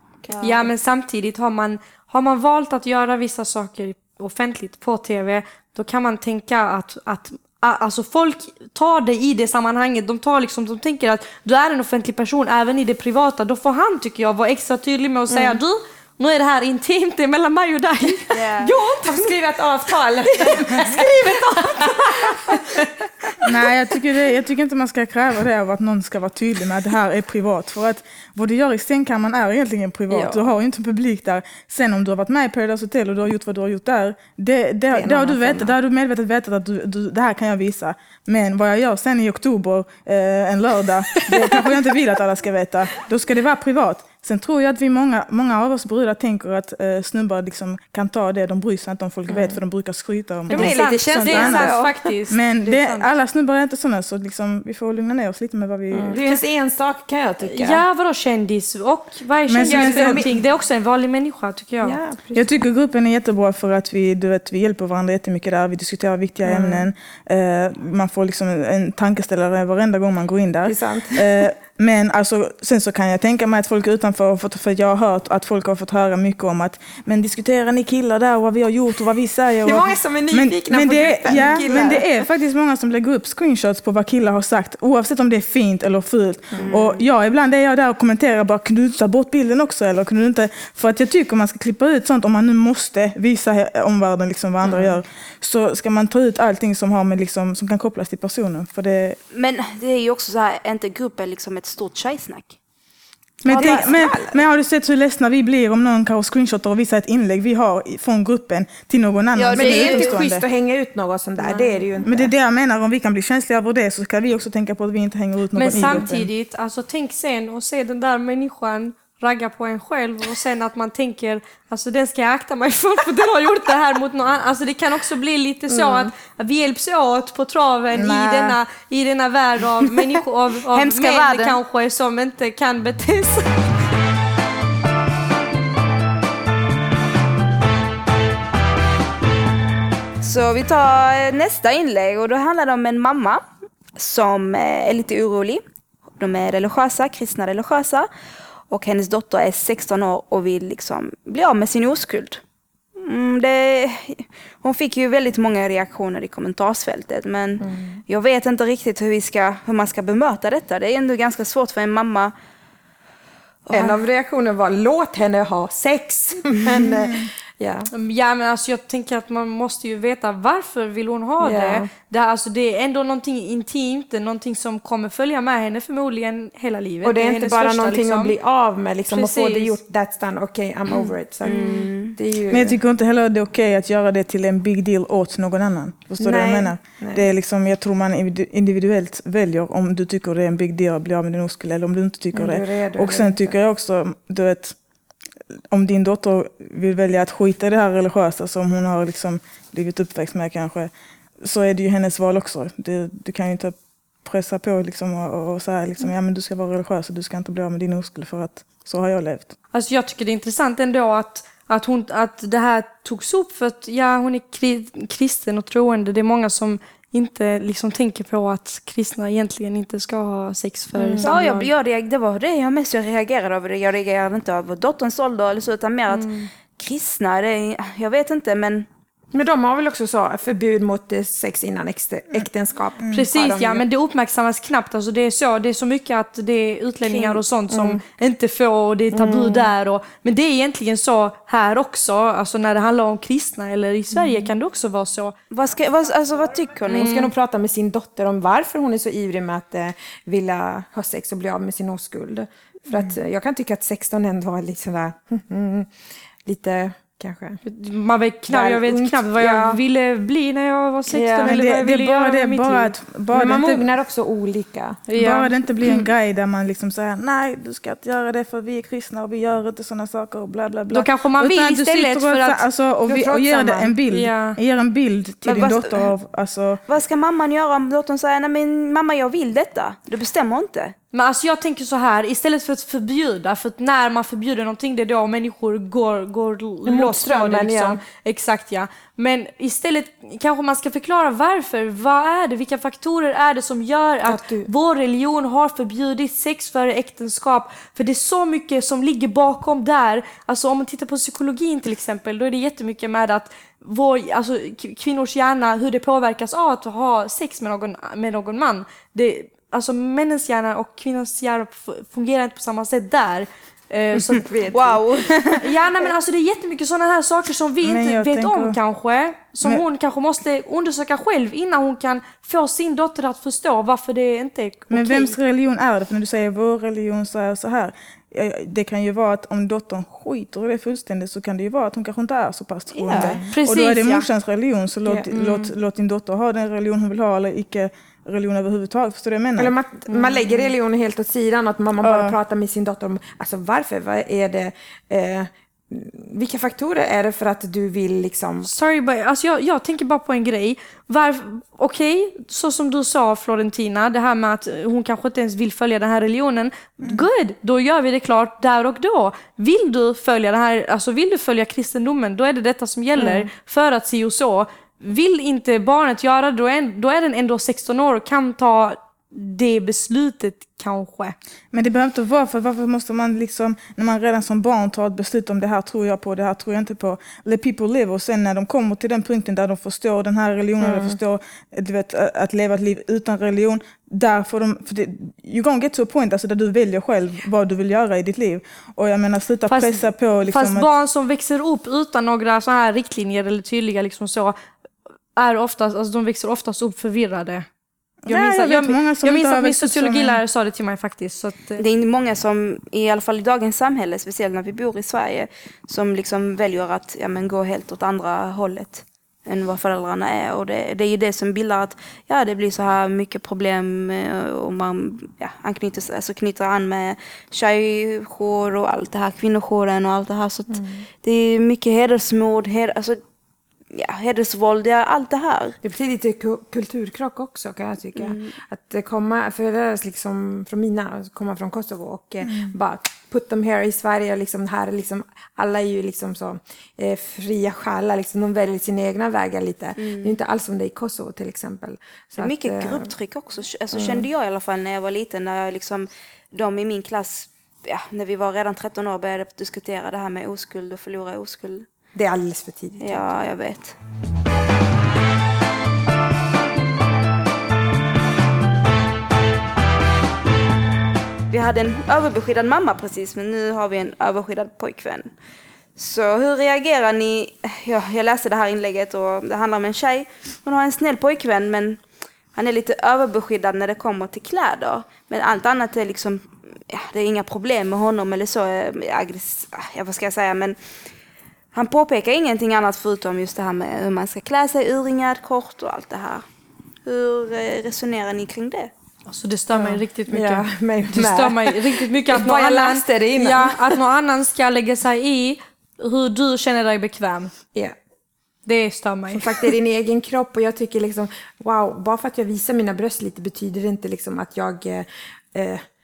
Ja. Men samtidigt har man, har man valt att göra vissa saker offentligt på tv, då kan man tänka att, att Alltså folk tar det i det sammanhanget, de tar liksom, de tänker att du är en offentlig person även i det privata, då får han tycker jag vara extra tydlig med att säga du, nu är det här intimt, det är mellan mig och dig. Yeah. Gå inte Skriv ett avtal! Nej, jag tycker, det, jag tycker inte man ska kräva det av att någon ska vara tydlig med att det här är privat. För att vad du gör i sängkammaren är egentligen privat. Ja. Du har ju inte en publik där. Sen om du har varit med i Paradise Hotel och du har gjort vad du har gjort där, det, det, en det har du vetat, det har du medvetet vetat att du, du, det här kan jag visa. Men vad jag gör sen i oktober, eh, en lördag, det kanske jag inte vill att alla ska veta. Då ska det vara privat. Sen tror jag att vi många, många av oss brudar tänker att eh, snubbar liksom kan ta det, de bryr sig inte om folk vet för de brukar skryta om De det. är lite sant, känsliga Det är sant faktiskt. Men det det, alla snubbar är inte sådana så liksom, vi får lugna ner oss lite med vad vi... Det är ens en sak kan jag tycka. Ja, vadå kändis? Och vad är Men kändis för någonting? Det är också en vanlig människa tycker jag. Ja, precis. Jag tycker gruppen är jättebra för att vi, du vet, vi hjälper varandra jättemycket där. Vi diskuterar viktiga ämnen. Eh, man får liksom en, en tankeställare varenda gång man går in där. Det är sant. Eh, men alltså, sen så kan jag tänka mig att folk utanför, har fått, för jag har hört att folk har fått höra mycket om att men diskuterar ni killar där och vad vi har gjort och vad vi säger. Det är många som är nyfikna men på det, gruppen, Ja, killar. men det är faktiskt många som lägger upp screenshots på vad killar har sagt, oavsett om det är fint eller fult. Mm. Och ja, ibland är jag där och kommenterar bara, kunde du inte ta bort bilden också? Eller kunde du inte? För att jag tycker man ska klippa ut sånt, om man nu måste visa omvärlden liksom vad andra Mm. gör, så ska man ta ut allting som, har med liksom, som kan kopplas till personen. För det, Men det är ju också så här, är inte gruppen liksom ett stort tjejsnack? men, Ja, tänk, men, men har du sett hur ledsna vi blir om någon kan screenshotta och visa ett inlägg vi har från gruppen till någon annan? Ja, men det är inte utomstående? schysst att hänga ut något sånt där. Det är det ju inte. Men det är det jag menar, om vi kan bli känsliga över det så ska vi också tänka på att vi inte hänger ut någon Men i gruppen. samtidigt, alltså tänk sen och se den där människan ragga på en själv och sen att man tänker alltså den ska jag akta mig för för den har gjort det här mot någon annan. Alltså det kan också bli lite så att, att vi hjälps åt på traven i denna, i denna värld av människor, av, av Hemska män världen. kanske som inte kan bete sig. Så vi tar eh, nästa inlägg och då handlar det om en mamma som eh, är lite orolig. De är religiösa, kristna religiösa och hennes dotter är 16 år och vill liksom bli av med sin oskuld. Mm, det, hon fick ju väldigt många reaktioner i kommentarsfältet men jag vet inte riktigt hur, vi ska, hur man ska bemöta detta. Det är ändå ganska svårt för en mamma. En av reaktionerna var låt henne ha sex. Men eh, ja. Men alltså jag tänker att man måste ju veta varför vill hon ha Ja. det. Det, är, alltså, det är ändå någonting intimt, det är någonting som kommer följa med henne förmodligen hela livet. Och det är inte hennes bara första, någonting liksom. att bli av med liksom, och få det Precis. gjort. That's done, okej, I'm over it. Så det är ju... Men jag tycker inte heller det är okej att göra det till en big deal åt någon annan. Förstår du vad jag menar? nej. Det är liksom, jag tror man individu- individuellt väljer om du tycker det är en big deal att bli av med din oskuld eller om du inte tycker du det. är redo och sen inte. tycker jag också, du vet, om din dotter vill välja att skita i det här religiösa som hon har liksom blivit uppväxt med kanske, så är det ju hennes val också. Du, du kan ju inte pressa på liksom och, och säga liksom, ja men du ska vara religiös och du ska inte bli av med din oskuld för att så har jag levt. Alltså jag tycker det är intressant ändå att, att, hon, att det här togs upp för att ja, hon är kri, kristen och troende. Det är många som inte liksom tänker på att kristna egentligen inte ska ha sex för Ja, samlag. jag, jag, det var det jag mest reagerade över. Jag reagerade inte över dotterns ålder eller så, utan mer att kristna, det är, jag vet inte, men Men de har väl också så, förbud mot eh, sex innan äkte- äktenskap. har Precis de ja, men det uppmärksammas knappt. Alltså det, är så, det är så mycket att det är utlänningar och sånt som inte får och det är tabu där. Och, men det är egentligen så här också, alltså när det handlar om kristna eller i Sverige kan det också vara så. vad, ska, vad, alltså, vad tycker ni? Hon ska nog prata med sin dotter om varför hon är så ivrig med att eh, vilja ha sex och bli av med sin oskuld. För att eh, jag kan tycka att 16 ändå är lite sådär, lite kanske. Man vet knappt, jag vet knappt vad jag ja. ville bli när jag var 16 Ja, eller Men vad det, jag det ville är bara göra det, mitt bara liv. att, bara Men man det mognar också olika. Ja. Bara det inte blir en grej där man liksom säger nej du ska inte göra det för vi är kristna och vi gör inte sådana saker och bla bla bla. Då kanske man Utan vill istället och för att- Alltså, och, vi, och ger det en bild, Ja. ger en bild till Men din vad- dotter av, alltså, Vad ska mamman göra om dottern säger nej men mamma jag vill detta? Du bestämmer inte. Men alltså jag tänker så här, istället för att förbjuda, för att när man förbjuder någonting det är då människor går, går loss på det. strömmen, Liksom. ja. Exakt ja. Men istället kanske man ska förklara varför. Vad är det? Vilka faktorer är det som gör att, Att du- vår religion har förbjudit sex före äktenskap? För det är så mycket som ligger bakom där. Alltså om man tittar på psykologin till exempel, då är det jättemycket med att vår, alltså, kvinnors hjärna, hur det påverkas av att ha sex med någon, med någon man. Det, alltså männens hjärna och kvinnors hjärna fungerar inte på samma sätt där. Eh, så, Wow! ja, nej, men alltså det är jättemycket sådana här saker som vi inte vet om tänker- kanske. Som Men- hon kanske måste undersöka själv innan hon kan få sin dotter att förstå varför det inte är okej. Men vems religion är det? För när du säger vår religion så är så här. Det kan ju vara att om dottern skiter i det fullständigt så kan det ju vara att hon kanske inte är så pass troende. precis, och då är det ja. morsans religion så låt, Ja. låt, låt din dotter ha den religion hon vill ha eller icke religion överhuvudtaget. Förstår du vad jag menar? Eller man, man lägger religionen helt åt sidan, att man, man bara Ja. pratar med sin dotter om alltså varför, vad är det, eh, vilka faktorer är det för att du vill liksom Sorry, but, alltså jag, jag tänker bara på en grej. Okej, så som du sa Florentina, det här med att hon kanske inte ens vill följa den här religionen. Good, då gör vi det klart där och då. Vill du följa det här, alltså vill du följa kristendomen, då är det detta som gäller för att si och så. Vill inte barnet göra det, då är, då är den ändå 16 år och kan ta det beslutet kanske. Men det behöver inte vara för varför måste man liksom, när man redan som barn tar ett beslut om det här tror jag på, det här tror jag inte på. Let people live och sen när de kommer till den punkten där de förstår den här religionen, Mm. de förstår du vet, att leva ett liv utan religion. Där får de, för det, you gonna get to a point alltså, där du väljer själv vad du vill göra i ditt liv. Och jag menar sluta Fast- pressa på liksom Fast att, barn som växer upp utan några så här riktlinjer eller tydliga liksom så, är oftast, alltså de växer oftast upp förvirrade. Jag Ja, minns jag att, vet jag, många som jag inte minns att min sociologilärare sa det till mig faktiskt. Så att, eh, Det är inte många som, i alla fall i dagens samhälle, speciellt när vi bor i Sverige, som liksom väljer att ja, men gå helt åt andra hållet än vad föräldrarna är. Och det, det är ju det som bildar att ja, det blir så här mycket problem eh, och man ja, anknyter, alltså knyter an med tjejjour och allt det här, kvinnojouren och allt det här. Så att det är mycket hedersmord, hed, alltså, ja, hedersvåld, ja, allt det här. Det betyder lite ku- kulturkrock också kan jag tycka. Att det komma, för det är liksom från mina, komma från Kosovo och eh, bara put them here i Sverige och liksom här är liksom, alla är ju liksom så eh, fria själar, liksom, de väljer sina egna vägar lite. Det är inte alls som det är i Kosovo till exempel. Så Det är mycket att, eh, grupptryck också, alltså, kände jag i alla fall när jag var liten. När jag liksom, de i min klass, ja, när vi var redan 13 år, började diskutera det här med oskuld och förlora oskuld. Det är alldeles för tidigt. Ja, jag vet. Vi hade en överbeskyddad mamma precis, men nu har vi en överskyddad pojkvän. Så hur reagerar ni? Ja, jag läste det här inlägget och det handlar om en tjej. Hon har en snäll pojkvän men han är lite överbeskyddad när det kommer till kläder. Men allt annat är liksom, ja, det är inga problem med honom eller så. aggress- Ja, vad ska jag säga? Men han påpekar ingenting annat förutom just det här med hur man ska klä sig, urringad, kort och allt det här. Hur eh, resonerar ni kring det? alltså det stör mig riktigt mycket. Ja, mig det stör mig riktigt mycket att någon, annan, läste det innan. ja, att någon annan ska lägga sig i hur du känner dig bekväm. Ja. Det stör mig. Som sagt, det är din egen kropp och jag tycker liksom, wow, bara för att jag visar mina bröst lite betyder det inte liksom att jag eh, eh,